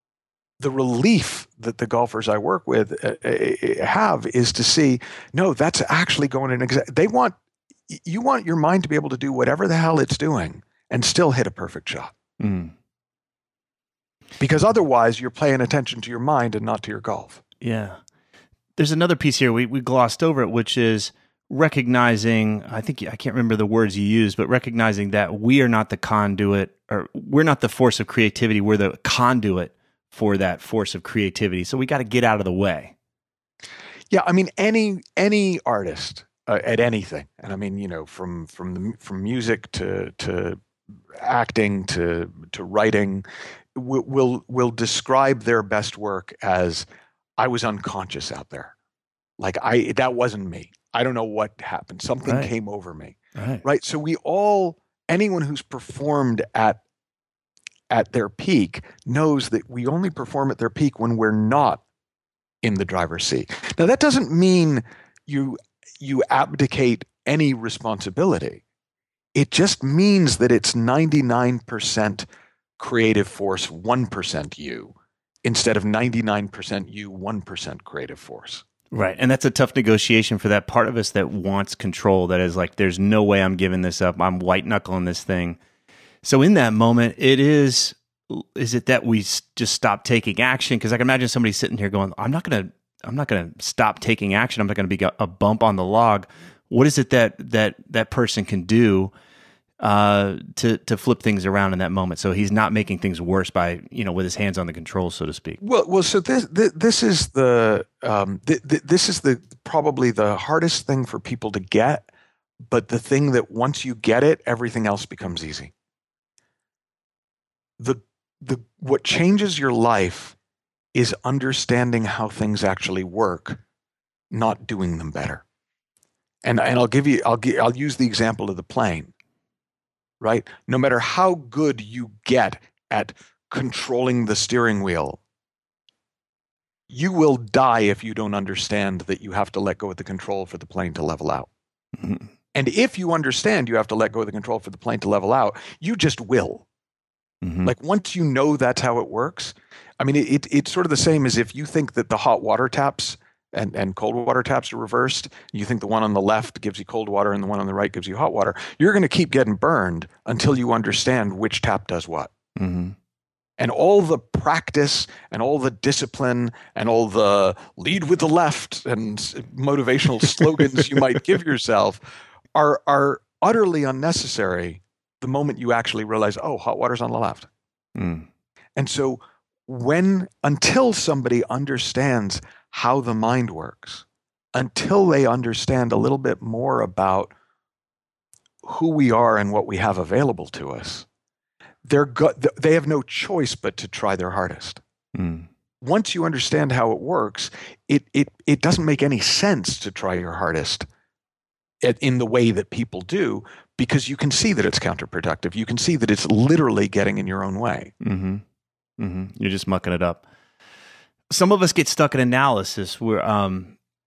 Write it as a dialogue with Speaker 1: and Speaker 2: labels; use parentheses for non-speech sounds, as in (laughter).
Speaker 1: the relief that the golfers I work with uh, have is to see no, that's actually going in. Exa- they want you want your mind to be able to do whatever the hell it's doing and still hit a perfect shot. Mm. Because otherwise, you're paying attention to your mind and not to your golf.
Speaker 2: Yeah. There's another piece here we, we glossed over it, which is recognizing. I think I can't remember the words you used, but recognizing that we are not the conduit, or we're not the force of creativity. We're the conduit for that force of creativity. So we got to get out of the way.
Speaker 1: Yeah, I mean any any artist uh, at anything, and I mean you know from from the, from music to to acting to to writing will will will describe their best work as I was unconscious out there. Like I that wasn't me. I don't know what happened. Something right. came over me. Right. right. So we all anyone who's performed at at their peak knows that we only perform at their peak when we're not in the driver's seat. Now that doesn't mean you you abdicate any responsibility. It just means that it's 99% creative force, 1% you, instead of 99% you, 1% creative force.
Speaker 2: Right. And that's a tough negotiation for that part of us that wants control, that is like, there's no way I'm giving this up. I'm white knuckling this thing. So in that moment, it is, is it that we just stop taking action? Because I can imagine somebody sitting here going, I'm not to, I'm not to stop taking action. I'm not to be a bump on the log. What is it that, that, that person can do uh, to to flip things around in that moment. So he's not making things worse by you know with his hands on the controls, so to speak.
Speaker 1: Well, well, so this this, this is the um, th- th- this is the probably the hardest thing for people to get, but the thing that once you get it, everything else becomes easy. The the what changes your life is understanding how things actually work, not doing them better. And and I'll give you I'll give, I'll use the example of the plane right? No matter how good you get at controlling the steering wheel, you will die if you don't understand that you have to let go of the control for the plane to level out. Mm-hmm. And if you understand you have to let go of the control for the plane to level out, you just will. Mm-hmm. Like once you know that's how it works, I mean, it, it, it's sort of the same as if you think that the hot water taps and, and cold water taps are reversed, you think the one on the left gives you cold water and the one on the right gives you hot water, you're going to keep getting burned until you understand which tap does what. Mm-hmm. And all the practice and all the discipline and all the lead with the left and motivational slogans you might give (laughs) yourself are, are utterly unnecessary the moment you actually realize, oh, hot water's on the left. Mm. And so when until somebody understands how the mind works until they understand a little bit more about who we are and what we have available to us they're go- they have no choice but to try their hardest mm. once you understand how it works it, it, it doesn't make any sense to try your hardest in the way that people do because you can see that it's counterproductive you can see that it's literally getting in your own way mm-hmm.
Speaker 2: Mm-hmm. you're just mucking it up some of us get stuck in analysis. We're um,